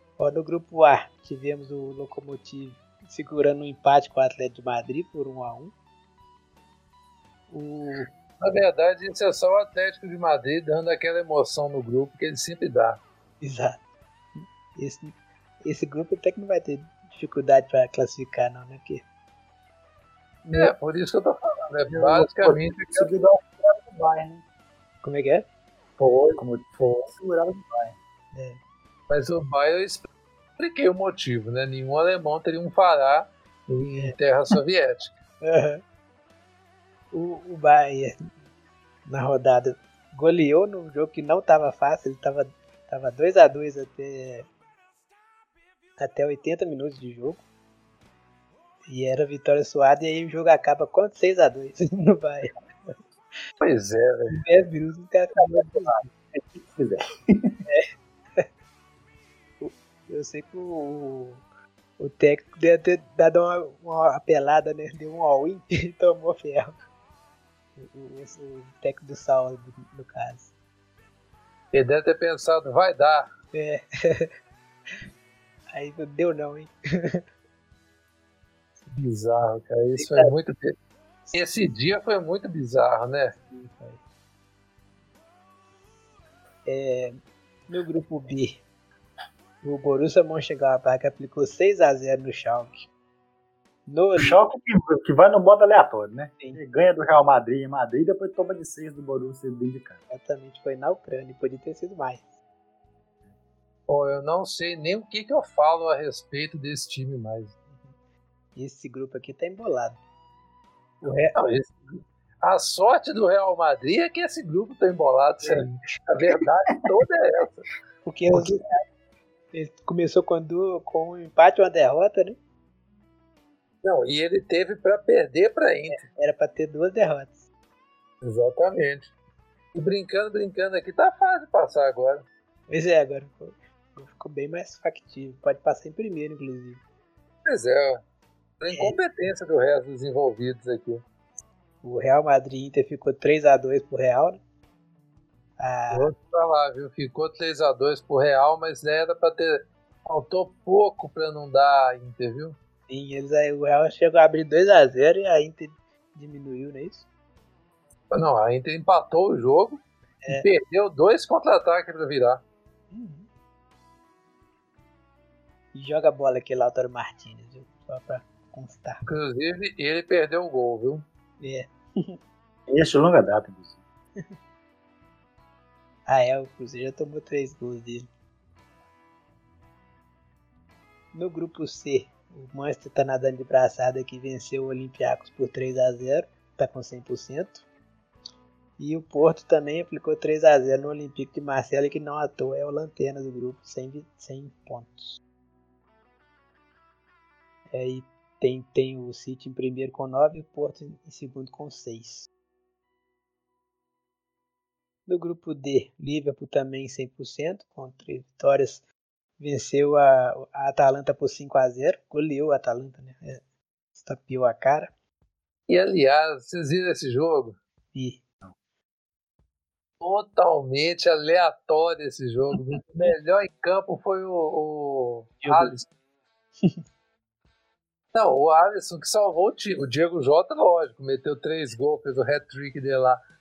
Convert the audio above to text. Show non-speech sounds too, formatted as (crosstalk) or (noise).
Ó, no grupo A, tivemos o Lokomotiv segurando um empate com o Atlético de Madrid por 1 a 1 o... Na verdade, isso é só o Atlético de Madrid dando aquela emoção no grupo que ele sempre dá. Exato. Esse, esse grupo até que não vai ter dificuldade para classificar, não, né? Porque... É, por isso que eu tô falando. É basicamente. Conseguiu dar uma do Bayern, né? Como é que é? Foi, como foi, segurado do Bayern. É. Mas o Bayern eu expliquei o motivo, né? Nenhum alemão teria um fará em terra soviética. (laughs) Uhum. O, o Bayern, na rodada, goleou num jogo que não estava fácil, ele estava tava 2 a 2 até, até 80 minutos de jogo. E era vitória suada, e aí o jogo acaba com 6 a 2 (laughs) no Bayern. Pois é, velho. 10 minutos o cara acabou de lado. É. (laughs) Eu sei que o, o técnico deve ter dado uma, uma apelada, né? Deu um all-in (laughs) e tomou ferro. O, o, o técnico do Saulo, no caso. Ele deve ter pensado, vai dar. É. Aí não deu não, hein? Bizarro, cara. Isso foi muito. Esse dia foi muito bizarro, né? É, no grupo B, o Borussia Mönchengladbach aplicou 6 a 0 no Schalke. No... O Schalke que, que vai no modo aleatório, né? Ganha do Real Madrid em Madrid e depois toma de 6 do Borussia dentro de casa. Exatamente, foi na Ucrânia, podia ter sido mais. Pô, eu não sei nem o que, que eu falo a respeito desse time mais. Esse grupo aqui tá embolado. Real... esse... A sorte do Real Madrid é que esse grupo tá embolado. É. A verdade toda é essa. (laughs) Porque, Porque... ele começou com, do... com um empate e uma derrota, né? Não, e ele teve para perder para Inter. Era para ter duas derrotas. Exatamente. E brincando, brincando aqui, tá fácil passar agora. Pois é, agora ficou, bem mais factível. Pode passar em primeiro, inclusive. Pois é, a incompetência do resto dos envolvidos aqui. O Real Madrid Inter ficou 3x2 pro Real, né? Ah. Vou falar, viu? Ficou 3x2 pro Real, mas era pra ter. Faltou pouco pra não dar Inter, viu? Sim, eles aí, o Real chegou a abrir 2x0 e a Inter diminuiu, não é isso? Não, a Inter empatou o jogo é. e perdeu dois contra-ataques pra virar. Uhum. E joga a bola aqui, Lautaro Martinez, viu? Só pra constar. Inclusive, ele perdeu o gol, viu? É. Este é longa data, inclusive. (laughs) ah, é, o Cruzeiro já tomou três gols dele. No grupo C, o Manchester tá nadando de braçada que venceu o Olympiacos por 3 a 0 tá com 100%. E o Porto também aplicou 3 a 0 no Olympique de Marcelo, que não à toa é o lanterna do grupo, 100, 100 pontos. Aí tem, tem o City em primeiro com 9 e o Porto em segundo com 6. No grupo D, Liverpool também 100%, com 3 vitórias venceu a, a Atalanta por 5 a 0 goleou a Atalanta, né? É, estapeou a cara. E aliás, vocês viram esse jogo? Vi. Totalmente aleatório esse jogo. O melhor em campo foi o, o Alisson. (laughs) Não, o Alisson que salvou o time. O Diego Jota, lógico, meteu três gols, fez o hat-trick dele lá.